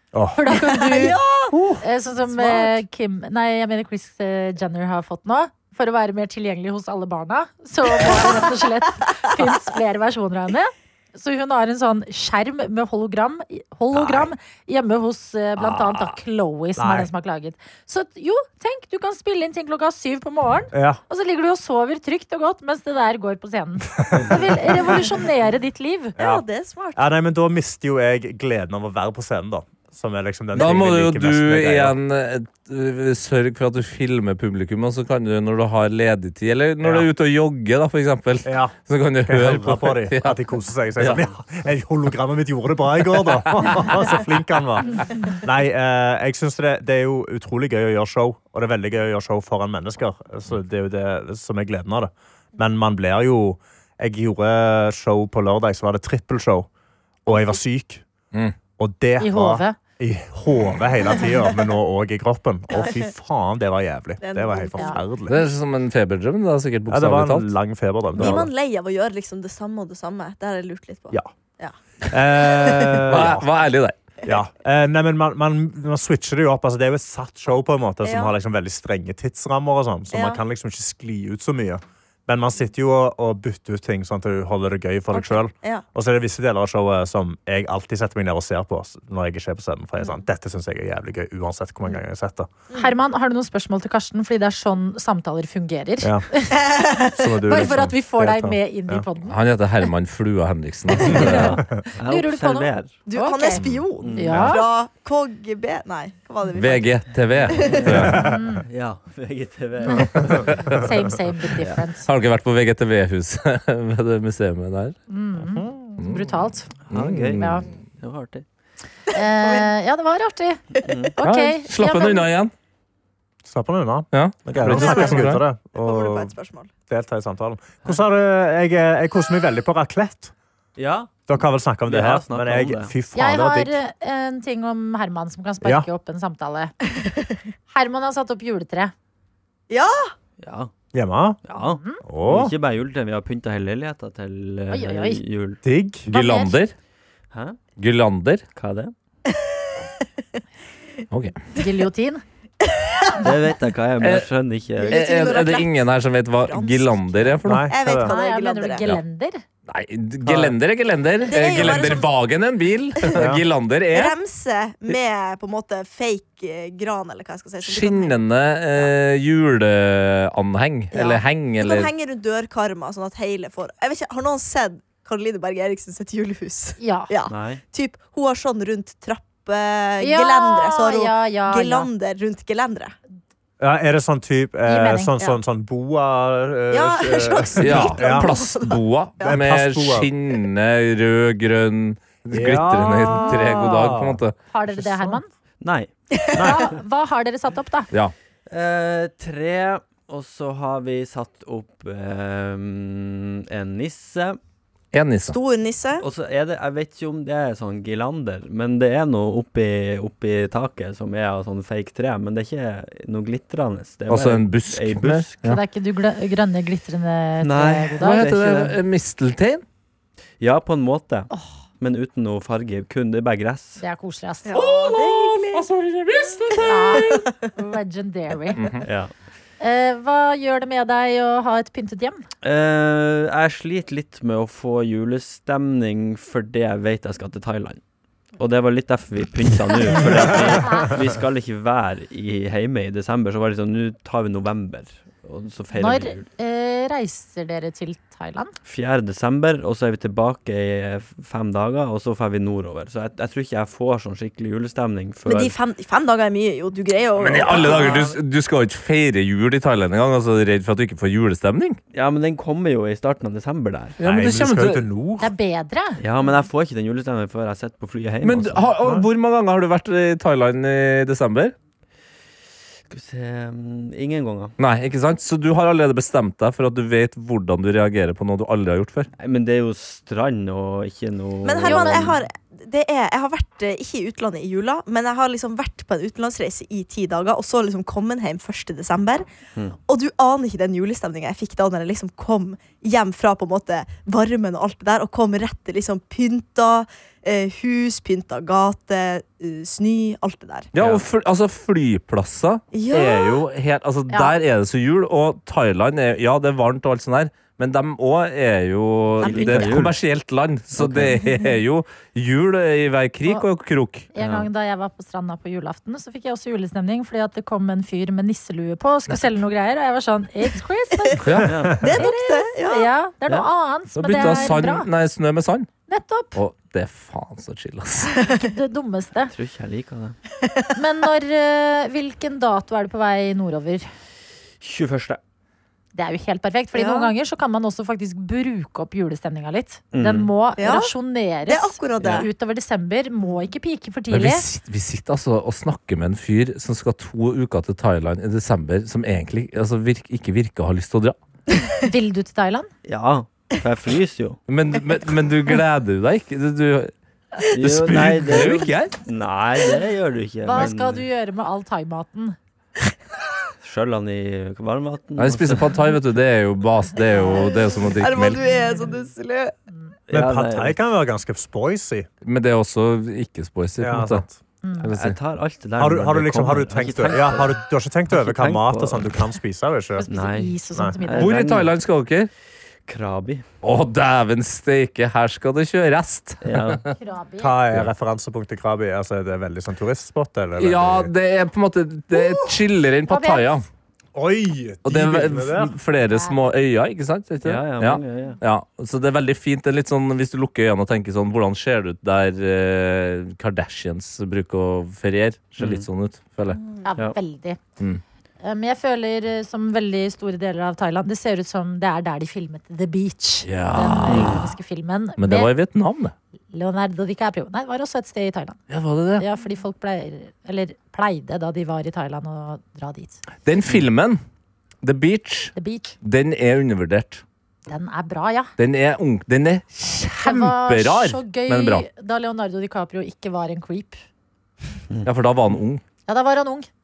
Åh. For da kan du Ja! eh, Sånn som Smart. eh, Kim Nei, jeg mener Chris eh, Jenner har fått nå. For å være mer tilgjengelig hos alle barna. Så må det rett og slett finnes flere versjoner av henne. Så hun har en sånn skjerm med hologram, hologram hjemme hos eh, blant Ah. annet da Chloé, som Nei. er den som har klaget. Så t- jo, tenk, du kan spille inn ting klokka syv på morgenen, Ja. og så ligger du og sover trygt og godt mens det der går på scenen. Det vil revolusjonere ditt liv. Ja, det er smart. ja, nei, men da mister jo jeg gleden av å være på scenen, da. Som er liksom den Da tingen må jeg jo liker du mest med greia. igjen eh, sørge for at du filmer publikum, og så kan du når du har ledig tid, eller når du er ute og jogger, da, for eksempel, Ja. så kan du Jeg høre hører på. på dem, Ja. at de koser seg. Så jeg, er sånn, ja, jeg- hologrammet mitt gjorde det bra i går, da. så flink han var. Nei, eh, jeg synes det, det er jo utrolig gøy å gjøre show. Og det er veldig gøy å gjøre show foran mennesker. Så det er jo det som er gleden av det. Men man blir jo Jeg gjorde show på lørdag, så var det trippelshow. Og jeg var syk. Mm. Og det I var hodet. i hodet hele tida, men nå òg i kroppen. Å, fy faen, det var jævlig. Det er en Det var helt god- ja. forferdelig. Det er som en feberdrøm, det er sikkert Ja, det bokstavelig var en talt. lang feberdrøm. det Blir var man det. lei av å gjøre liksom det samme og det samme? Det har jeg lurt litt på. Ja. Ja. Eh, ja. Vær, vær ærlig der. Ja. Eh, nei, men man, man, man switcher det jo opp. Altså, det er jo et satt show på en måte som Ja. har liksom veldig strenge tidsrammer, og sånn, så Ja. man kan liksom ikke skli ut så mye. Men man sitter jo og, og bytter ut ting sånn at du holder det gøy for deg sjøl. Ja. Og så er det visse deler av showet som jeg alltid setter meg ned og ser på. s- når jeg ikke er på scenen, for jeg er Mm. sånn, Dette syns jeg er jævlig gøy, uansett hvor mange ganger jeg har sett det. Herman, har du noen spørsmål til Karsten? Fordi det er sånn samtaler fungerer. Ja. Så må du liksom Bare for at vi får deg delta. med inn i Ja. podden. Han heter Herman Flua Henriksen. altså. Det er- Lurer du på noe? Du, Han Ok. er spion Ja. fra KGB Nei, hva var det vi VGTV. Ja, VGTV. Same, same, but different. Har dere vært på VGTV-huset ved det museet der? Mm, Mm. Brutalt. Ja, gøy. Ja. Det var artig. Eh, ja, det var artig. Ok. Mm. Ja, slapp ja, henne men- unna igjen. Slapp den unna. Ja. Det er gøy å Ja. snakke med gutter, det, Kommer du på og et spørsmål? delta i samtalen. Hvordan har du Jeg, eh, jeg koser meg veldig på raclette. Ja. Dere har vel snakka om det Vi har her, snakket men jeg, om det. fy faen, Jeg det var digg. har eh, en ting om Herman som kan sparke opp en samtale. Herman har satt opp juletre. Ja. Hjemme? ja. Å, Ikke bare juletre. Vi har pynta hele leiligheta til eh, Oi, oi, oi. jul. digg. mer? Gylander. Hæ? Gylander. Hva er det? Ok. Giljotin. Det vet jeg hva jeg er, men jeg skjønner Er, ikke er, er det ingen her som vet hva Fransk. Gylander er for noe? Nei, Jeg vet hva Nei, det jeg er. mener du Gleder jeg. gelender? Nei, gelender er gelender. Det er jo bare sånn- Gelendervagen er en bil. Ja. Gilander er Remse med på en måte fake eh, gran, eller hva jeg skal si. som du kan henge- skinnende eh, juleanheng. Ja. Eller heng, Du kan eller henge rundt dørkarma, sånn at hele får Jeg vet ikke, Har noen sett Caroline Berg Eriksen sitt julehus? Ja. Ja. Nei. Typ, hun har sånn rundt Ja, trappegelendere. så har hun ja, ja, ja. gelander rundt gelendere. Ja, er det sånn type eh, mening, sånn, ja. sånn, sånn boa eh, Ja, eh, slags ja, Ja. plastboa Ja. med Plastboa. skinnende rød, grønn, glitrende Ja. tre. God dag, på en måte. Har dere det, Herman? Nei. Hva, hva har dere satt opp, da? Ja. Eh, tre. Og så har vi satt opp eh, en nisse. En nisse. Stor nisse. Og så er det, jeg vet ikke om det er sånn gilander, men det er noe oppi, oppi taket som er av sånn fake tre, men det er ikke noe glitrende. Det er Altså bare en busk. Ei med- busk. Så Ja. det er ikke du glø- grønne, glitrende Nei. tre? Goddag? Hva det er heter det? ikke det. Misteltein? Ja, på en måte. Men uten noe farge. Kun det er bare gress. Det er koselig, ass. Ja, det Ja. Legendary. Ja. Eh, hva gjør det med deg å ha et pyntet hjem? Eh, jeg sliter litt med å få julestemning fordi jeg vet jeg skal til Thailand. Og det var litt derfor vi pynta nå. Fordi at vi, vi skal ikke være i, hjemme i desember, så var det sånn Nå tar vi november, og så feirer Når vi jul. eh, reiser dere til Thailand? 4. desember, og så er vi tilbake i eh, fem dager, og så drar vi nordover. Så jeg, jeg tror ikke jeg får sånn skikkelig julestemning før Men de fem, fem dager er mye, jo. Du greier jo Men i alle dager, du, du skal jo ikke feire jul i Thailand engang. Altså, redd for at du ikke får julestemning? Ja, men den kommer jo i starten av desember der. Ja, men Nei, det men du kommer skal jo til- til nord. Det er bedre. Ja, men jeg får ikke den julestemningen før jeg sitter på flyet hjemme. Men altså. også. har- og hvor mange ganger har du vært i Thailand i desember? Skal vi se mm, Ingen ganger. Nei, ikke sant? Så du har allerede bestemt deg for at du vet hvordan du reagerer på noe du aldri har gjort før? Nei, men det er jo strand og ikke noe Men Herman, jeg har, det er, jeg har vært eh, ikke i utlandet i jula, men jeg har liksom vært på en utenlandsreise i ti dager, og så liksom kommet hjem 1. desember. Hmm. Og du aner ikke den julestemninga jeg fikk da når jeg liksom kom hjem fra på en måte varmen og alt det der, og kom rett til liksom pynta eh, hus, pynta gate, eh, snø, alt det der. Ja, og fl altså flyplasser Ja. er jo helt Altså, Ja. der er det så jul, og Thailand er Ja, det er varmt og alt sånt der, men dem òg er jo De liker Det er et jul. kommersielt land, så det er jo jul i hver krik og krok. En gang da jeg var på stranda på julaften, så fikk jeg også julestemning fordi at det kom en fyr med nisselue på og skulle selge noe greier, og jeg var sånn It's Christmas! Det er nok det! Ja. Ja, det er noe annet, Så men det bytta er sand, bra. nei, snø med sand. Nettopp. Og det er faen så chill, ass. Det dummeste. Jeg tror ikke jeg liker det. Men når eh, Hvilken dato er du på vei nordover? 21. Det er jo helt perfekt, fordi Ja. noen ganger så kan man også faktisk bruke opp julestemninga litt. Mm. Den Mhm. må Ja. Det er rasjoneres akkurat det. utover desember. Må ikke pike for Men vi, tidlig. sit- vi sitter altså og snakker med en fyr som skal to uker til Thailand i desember, som egentlig altså, virk, ikke virker å ha lyst til å dra. Vil du til Thailand? Ja, for jeg fryser jo. Men, men, men du gleder deg ikke? Du, du, Jo, det nei, sprudler det er jo jo- ikke her. Nei, det gjør du ikke. Hva men skal du gjøre med all thaimaten? Skjøll han i varmvatten. Nei, spise pad thai, vet du. Det er jo bas. Det er jo, det er jo som å drikke Herman, du melk. er så dusselig. Men Ja, pad nei, thai kan være ganske spoisy. Men det er også ikke spicy, på en Ja, måte. sant. Jeg vil si. Jeg tar alt det der. Har du, når har du, det liksom, har du kommer. Jeg tenkt ikke ja, har du, du har ikke tenkt Jeg har over ikke hva tenkt mat på- og sånn du kan spise? eller Skal Ikke? spise Nei. is og sånn til middag. Hvor i Thailand skal dere? Krabi. Å, dæven steike, her skal det kjøres! Ja. Krabi. Hva er referansepunktet Krabi? Altså, er det veldig sånn turistspot? Eller veldig... Ja, det er på en måte Det er chillere enn Pad Thai. Pattaya. Oi! Og De det er bildene der. f- flere små øyer, ikke sant? Er ikke det? Ja, ja, mange, ja. Ja, så det er veldig fint. Det er litt sånn, hvis du lukker øynene og tenker sånn Hvordan ser det ut der eh, Kardashians bruker å feriere? Ser litt sånn ut, føler jeg. Ja, Ja. veldig. Mm. Eh, Men jeg føler eh, som veldig store deler av Thailand Det ser ut som det er der de filmet The Beach. Ja. Den økonomiske filmen Men det var i Vietnam, det. med Leonardo DiCaprio. Nei, det var også et sted i Thailand. Ja, var det det? Ja, fordi folk pleier, eller pleide da de var i Thailand å dra dit. Den filmen, The Beach, The Beach, den er undervurdert. den er bra, ja. Den er, ung, den er kjemperar, Det men bra. var så gøy da Leonardo DiCaprio ikke var en creep. Ja, for da var han ung. Ja, da var han ung.